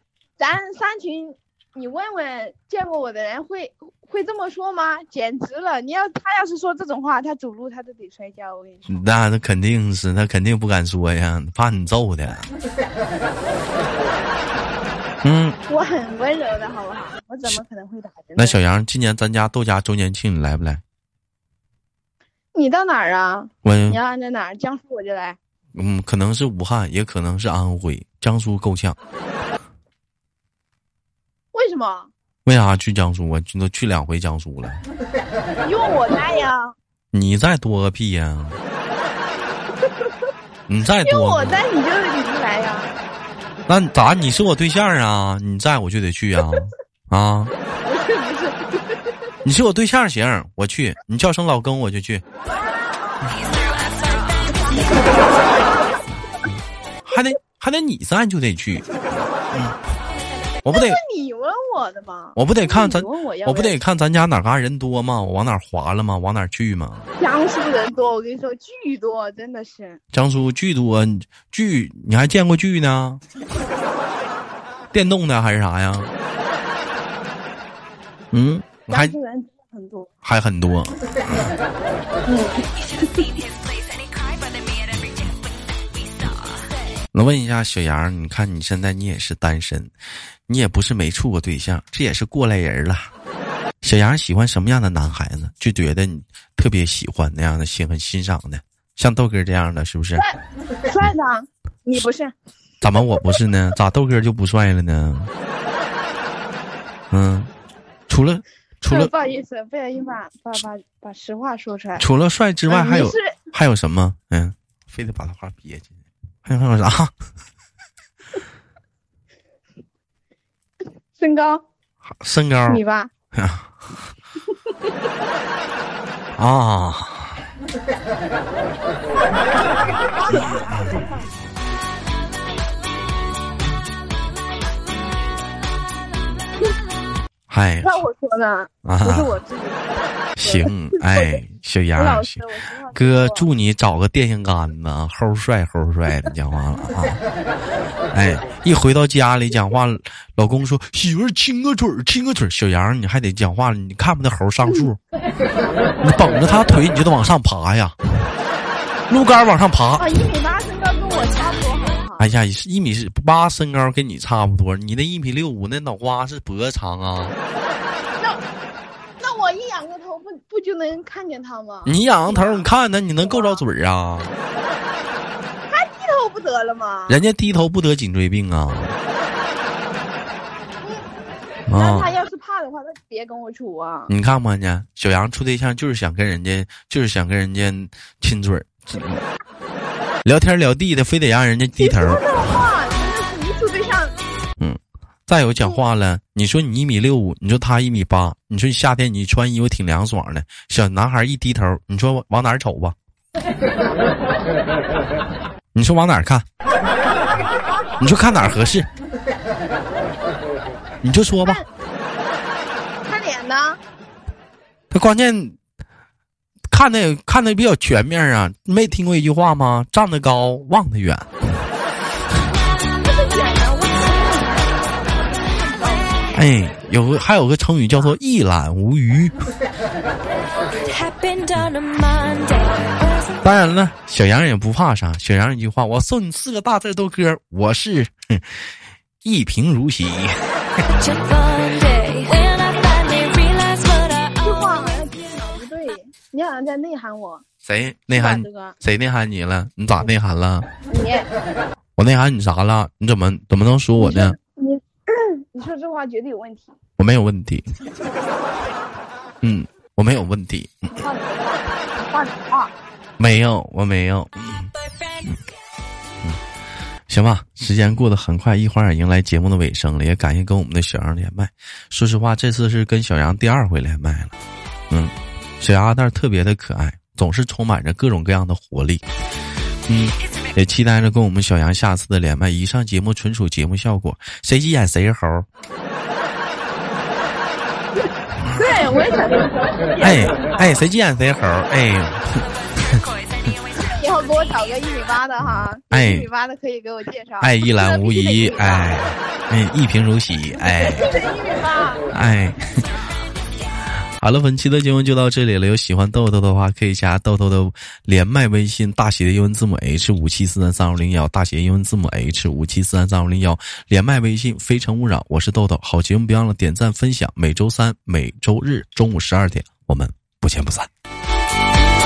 咱三群，你问问见过我的人会会这么说吗？简直了！你要他要是说这种话，他走路他都得摔跤。我跟你说，那他肯定是，他肯定不敢说呀，怕你揍他。 嗯，我很温柔的好不好？我怎么可能会打人呢？那小杨，今年咱家豆家周年庆你来不来？你到哪儿啊？我你要按在哪儿？江苏我就来。嗯，可能是武汉，也可能是安徽，江苏够呛。为什么？为啥去江苏啊？去都去两回江苏了，因为我在呀，你再多个屁呀、你再因为多我个，在，你就得不来呀。那咋？你是我对象啊？你在我就得去啊啊！不是不是，你是我对象行，我去；你叫声老公我就去。还得还得你在就得去，嗯、我不得你问我的嘛。我不得看咱你哎问我要我不要得看咱家哪嘎人多吗？我往哪划了吗？往哪去吗？江苏人多，我跟你说巨多，真的是。江苏巨多巨，你还见过巨呢？电动的还是啥呀？嗯，江还苏人真的很多。还很多。我问一下小杨，你看你现在你也是单身，你也不是没处过对象，这也是过来人了。小杨喜欢什么样的男孩子？就觉得你特别喜欢那样的、喜欢欣赏的，像豆哥这样的，是不是？帅的啊，你不是？怎么我不是呢？咋豆哥就不帅了呢？嗯，除了除了不好意思，不小心把把把把实话说出来。除了帅之外，嗯还有你是还有什么？嗯， 啊非得把他话憋进去。还有还有啥？身高身高一米八， 啊。哎，那我说呢，啊不是 我自己，行，哎，小我杨老儿，师行，，我实话哥实说祝你找个电线杆子，齁帅齁帅的，讲完了啊。 哎，一回到家里讲话，老公说媳妇儿亲个嘴儿，亲个嘴儿。小杨儿，你还得讲话，你看不那猴上树，你绷着他腿，你就得往上爬呀，撸杆儿往上爬。啊，一米八身高跟我差不多，好不好？哎呀，一米八身高跟你差不多，你那一米六五，那脑瓜是脖子长啊？那我一仰个头不，不就能看见他吗？你仰着头，你看他，你能够着嘴儿啊？低头不得了吗？人家低头不得颈椎病啊！那啊他，要是怕的话，那别跟我处啊！你看吧你，小杨处对象就是想跟人家，就是想跟人家亲嘴儿， 聊天聊地的，非得让人家低你头说。这种话，真的是你处对象，再有讲话了，你说你一米六五，你说他一米八，你说夏天你穿衣服挺凉爽的，小男孩一低头，你说往哪儿瞅吧？你说往哪儿看？你说看哪儿合适？你就说吧。看脸呢？他关键看的看的比较全面啊，没听过一句话吗？站得高，望得远。哎，有个还有个成语叫做一览无余。 Happened on a Monday. 当然了，小杨也不怕啥，小杨一句话，我送你四个大字儿，豆哥，我是哼一贫如洗。 Such a fun day. When I finally realized what I 这话好 always 像听着不对，你好像在内涵我，谁内大涵？哥哥，谁内涵你了？你咋内涵了？你我内涵你啥了？你怎么怎么能说我呢？你你说这话绝对有问题，我没有问题。嗯，我没有问题。换你的话，换你的话，没有，我没有。行吧，时间过得很快，一晃眼迎来节目的尾声了，也感谢跟我们的小杨连麦。说实话，这次是跟小杨第二回连麦了。嗯，小杨蛋儿特别的可爱，总是充满着各种各样的活力。嗯，也期待着跟我们小杨下次的连麦。以上节目纯属节目效果，谁急眼谁是猴儿。对我也想哎哎，谁急眼谁猴儿。哎。以后给我找个一米八的哈，哎一米八的可以给我介绍，爱一览无遗，这个必须得一米八哎，哎，一贫如洗，哎，哎。 好了，本期的节目就到这里了。有喜欢豆豆的话，可以加豆豆的连麦微信，大写的英文字母 H 五七四三三五零幺，大写的英文字母 H 五七四三三五零幺，连麦微信《非诚勿扰》，我是豆豆。好节目别忘了点赞分享，每周三、每周日中午十二点，我们不见不散。 I